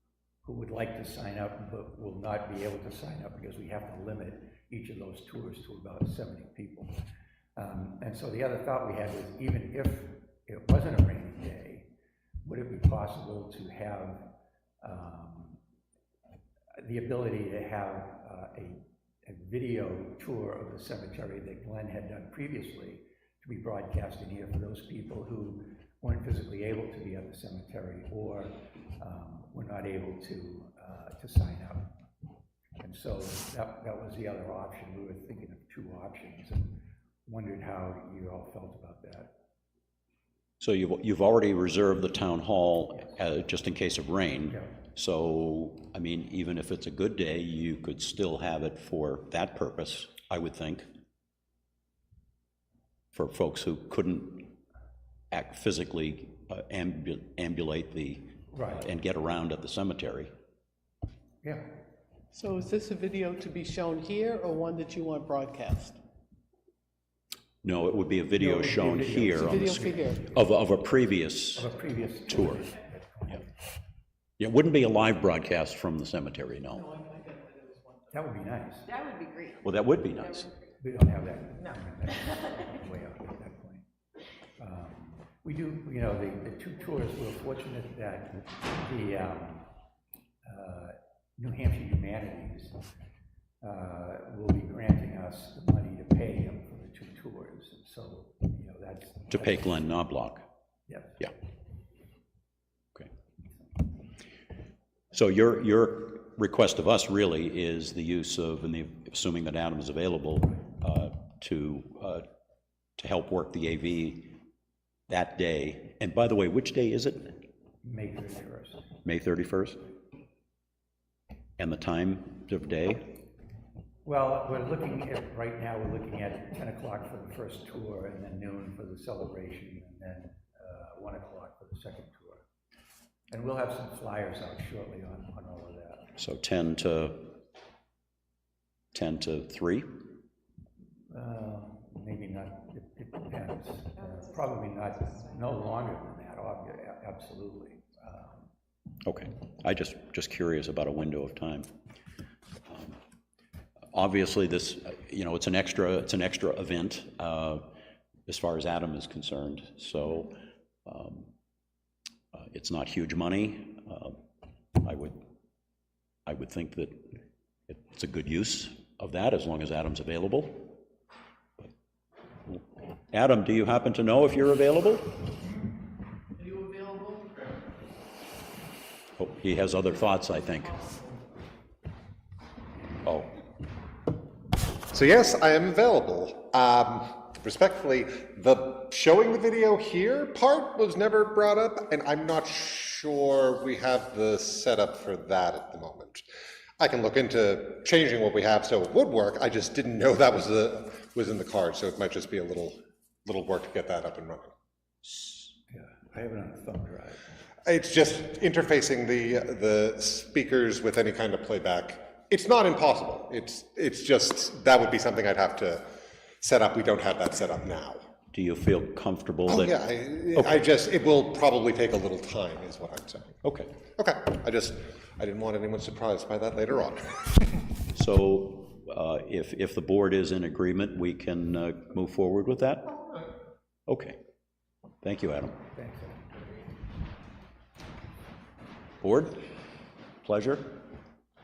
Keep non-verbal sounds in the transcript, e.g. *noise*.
who would like to sign up, but will not be able to sign up, because we have to limit each of those tours to about seventy people. Um, and so the other thought we had was, even if it wasn't a rainy day, would it be possible to have, um, the ability to have uh, a, a video tour of the cemetery that Glenn had done previously to be broadcasted here for those people who weren't physically able to be at the cemetery or um, were not able to, uh, to sign up. And so that, that was the other option. We were thinking of two options and wondered how you all felt about that. So you've, you've already reserved the town hall uh, just in case of rain. Yeah. So, I mean, even if it's a good day, you could still have it for that purpose, I would think, for folks who couldn't act physically uh, ambu- ambulate the, Right. and get around at the cemetery. Yeah, So is this a video to be shown here or one that you want broadcast? No, it would be a video would be a shown video. here on the Video s- for here. of, of a previous, of a previous. Tour. it wouldn't be a live broadcast from the cemetery, no. That would be nice. That would be great. Well, that would be nice. We don't have that. No. Way up at that point. Um, We do, you know, the, the two tours, we're fortunate that the, um, uh, New Hampshire Humanities, uh, will be granting us the money to pay him for the two tours, and so, you know, that's. To pay Glenn Knobloch, Yes. yeah. Okay. So your, your request of us really is the use of, and the, assuming that Adam is available, uh, to, uh, to help work the AV that day. And by the way, which day is it? May thirty-first. May 31st? And the time of day? Well, we're looking at, right now, we're looking at ten o'clock for the first tour, and then noon for the celebration, and then, uh, one o'clock for the second tour. And we'll have some flyers out shortly on, on all of that. So 10 to, 10 to 3? Uh, Maybe not, it it depends. Uh, Probably not, no longer than that, obvi- a- absolutely. Um, Okay, I just, just curious about a window of time. Um, Obviously, this, uh, you know, it's an extra, it's an extra event uh, as far as Adam is concerned, so um, uh, it's not huge money. Uh, I would, I would think that it's a good use of that, as long as Adam's available. Adam, do you happen to know if you're available? Are you available? Oh, He has other thoughts, I think. Oh, So yes, I am available. Um, respectfully, the showing the video here part was never brought up, and I'm not sure we have the setup for that at the moment. I can look into changing what we have so it would work. I just didn't know that was the was in the card, so it might just be a little little work to get that up and running. yeah, I have it on a thumb drive. It's just interfacing the the speakers with any kind of playback. It's not impossible. It's it's just that would be something I'd have to set up. We don't have that set up now. do you feel comfortable that? Yeah, I, I just it will probably take a little time, is what I'm saying. Okay, Okay, I just I didn't want anyone surprised by that later on. *laughs* so uh, if, if the board is in agreement, we can uh, move forward with that? Okay, thank you, Adam. Thanks. Board, pleasure?